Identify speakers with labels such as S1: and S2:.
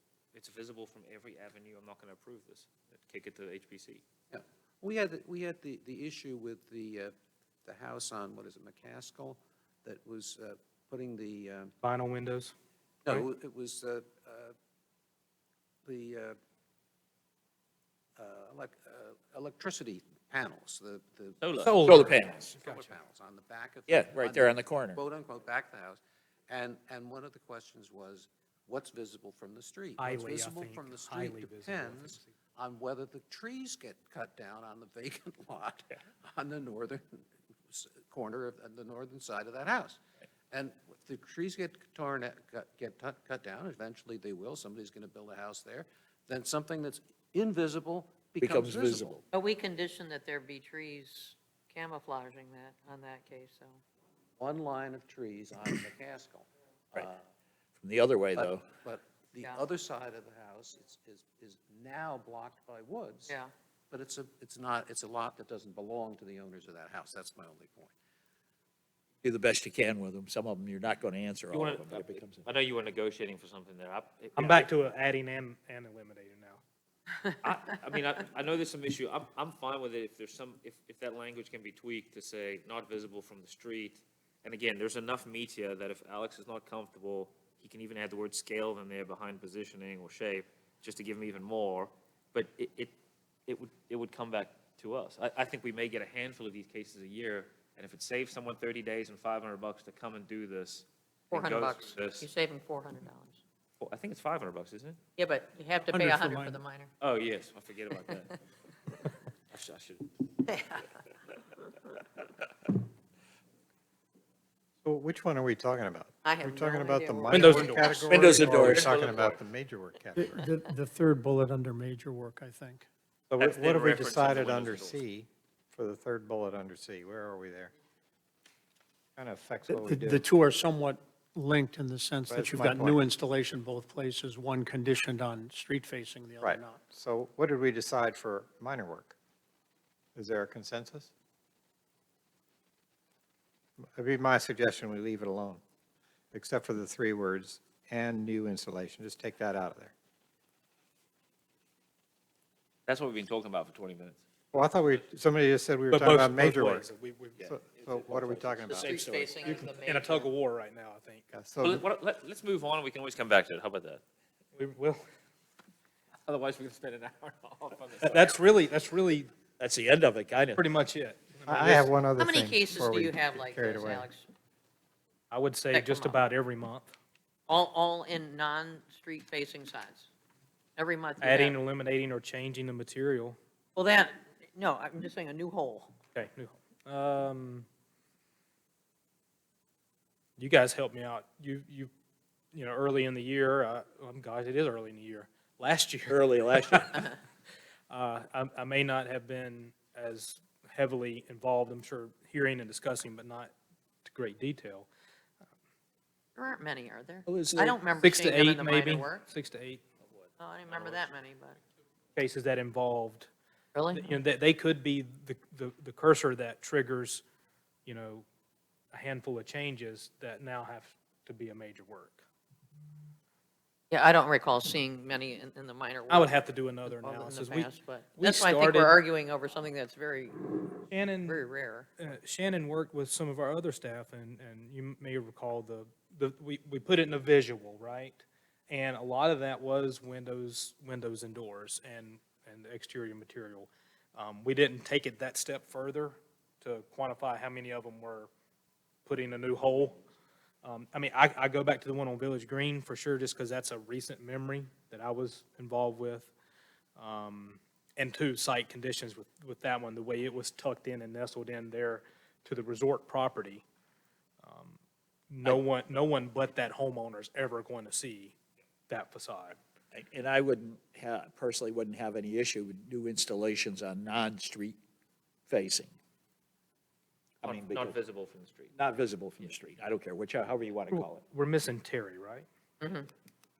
S1: it's visible from every avenue, I'm not going to approve this. Kick it to HPC.
S2: Yeah, we had, the- we had the, the issue with the, uh, the house on, what is it, McCaskill, that was uh, putting the, uh,
S3: Vinyl windows?
S2: no, it was uh, uh, the uh, uh, elec- uh, electricity panels, the, the.
S1: Solar.
S4: Solar
S3: Solar.
S4: panels.
S2: Solar panels on the back of.
S4: Yeah, right there on the corner.
S2: Quote unquote, back of the house. And, and one of the questions was, what's visible from the street?
S3: Highly, I
S2: What's visible
S3: think,
S2: from the
S3: highly
S2: street
S3: visible from the
S2: depends
S3: street.
S2: on whether the trees get cut down on the vacant lot on the northern s- corner of, on the northern side of that house. And if the trees get torn, at- cut- get tu- cut down, eventually they will, somebody's going to build a house there, then something that's invisible becomes
S4: Becomes
S2: visible.
S4: visible.
S5: But we condition that there be trees camouflaging that on that case, so.
S2: One line of trees on McCaskill.
S4: Right.
S2: Uh,
S4: From the other way,
S2: But-
S4: though,
S2: But the
S5: Yeah.
S2: other side of the house is, is, is now blocked by woods.
S5: Yeah.
S2: But it's a, it's not, it's a lot that doesn't belong to the owners of that house. That's my only point.
S4: do the best you can with them. Some of them, you're not going to answer
S1: You
S4: all
S1: wanna-
S4: of them, but it becomes,
S1: I know you were negotiating for something there. I-
S3: I'm back to adding and, and eliminating now.
S1: I, I mean, I, I know there's some issue, I'm, I'm fine with it if there's some, if, if that language can be tweaked to say not visible from the street. And again, there's enough meat here that if Alex is not comfortable, he can even add the word scale in there behind positioning or shape, just to give him even more. But it, it, it would, it would come back to us. I, I think we may get a handful of these cases a year, and if it saves someone thirty days and five hundred bucks to come and do this.
S5: Four
S1: and
S5: hundred
S1: goes
S5: bucks.
S1: through this-
S5: You save them four hundred dollars.
S1: well, I think it's five hundred bucks, isn't it?
S5: Yeah, but you have to pay a hundred for the minor.
S1: Oh, yes, I forget about that. I should, I should.
S6: So which one are we talking about?
S5: I have
S6: We're talking
S5: no
S6: about
S5: idea
S6: the
S5: what-
S6: minor
S5: Windows
S6: work
S5: and doors.
S6: category?
S4: Windows and
S6: or are we
S4: doors.
S6: talking about the major work category?
S7: The, the third bullet under major work, I think.
S6: So
S1: That's
S6: what
S1: in
S6: what have we
S1: reference to the
S6: decided
S1: windows
S6: under
S1: and doors.
S6: C for the third bullet under C? Where are we there? Kind of affects what we
S7: The, the
S6: do.
S7: two are somewhat linked in the sense that
S6: That's
S7: you've
S6: my
S7: got new
S6: point.
S7: installation both places, one conditioned on street facing, the other
S6: Right.
S7: not.
S6: So what did we decide for minor work? Is there a consensus? It'd be my suggestion, we leave it alone, except for the three words, "and new installation." Just take that out of there.
S1: That's what we've been talking about for 20 minutes.
S6: Well, I thought we, somebody just said we were talking about major work. So so what are we talking about?
S5: Street facing is the major.
S3: In a tug of war right now, I think.
S6: Yeah,
S1: Well,
S6: So
S1: let- what- let, us move on, and we can always come back to it, how about that?
S3: We will,
S1: Otherwise, we're going to spend an hour and a half on this.
S3: that's really, that's really
S4: that's the end of it, kind of.
S3: pretty much it.
S6: I I have one other
S5: How
S6: thing.
S5: many cases
S6: before
S5: do
S6: we
S5: you have
S6: get
S5: like
S6: carried
S5: this,
S6: away.
S5: Alex?
S3: I would say
S5: Check
S3: just
S5: them out.
S3: about every month,
S5: All, all in non-street facing sides? Every month you have-
S3: adding, eliminating, or changing the material.
S5: Well, that, no, I'm just saying a new hole.
S3: Okay, new home. Um, you guys helped me out. You, you, you know, early in the year, uh, um, gosh, it is early in the year. Last year,
S4: Early last year.
S3: Uh, I, I may not have been as heavily involved, I'm sure, hearing and discussing, but not to great detail.
S5: There aren't many, are there?
S4: Well, is
S5: I
S4: there-
S5: don't remember
S3: Six to
S5: seeing them in
S3: eight,
S5: the minor
S3: maybe,
S5: work.
S3: six to eight
S5: Oh, I didn't remember that many, but.
S3: cases that involved,
S5: Really?
S3: you know, that they could be the, the the cursor that triggers, you know, a handful of changes that now have to be a major work.
S5: Yeah, I don't recall seeing many in, in the minor work.
S3: I would have to do another
S5: of
S3: analysis.
S5: In
S3: We-
S5: the past, but
S3: we
S5: that's why I think
S3: started-
S5: we're arguing over something that's very,
S3: Shannon.
S5: very rare.
S3: uh, Shannon worked with some of our other staff, and, and you may recall the, the, we, we put it in a visual, right? And a lot of that was windows, windows and doors and, and exterior material. Um, we didn't take it that step further to quantify how many of them were putting a new hole. Um, I mean, I, I go back to the one on Village Green for sure, just because that's a recent memory that I was involved with. Um, and two, site conditions with, with that one, the way it was tucked in and nestled in there to the resort property. Um, No one, no one but that homeowner is ever going to see that facade.
S4: And I wouldn't, ha- personally wouldn't have any issue with new installations on non-street facing. I mean,
S1: Not- Not
S4: because,
S1: visible from the street.
S4: not visible from the street. I don't care, which, however you want to call it.
S3: We're missing Terry, right?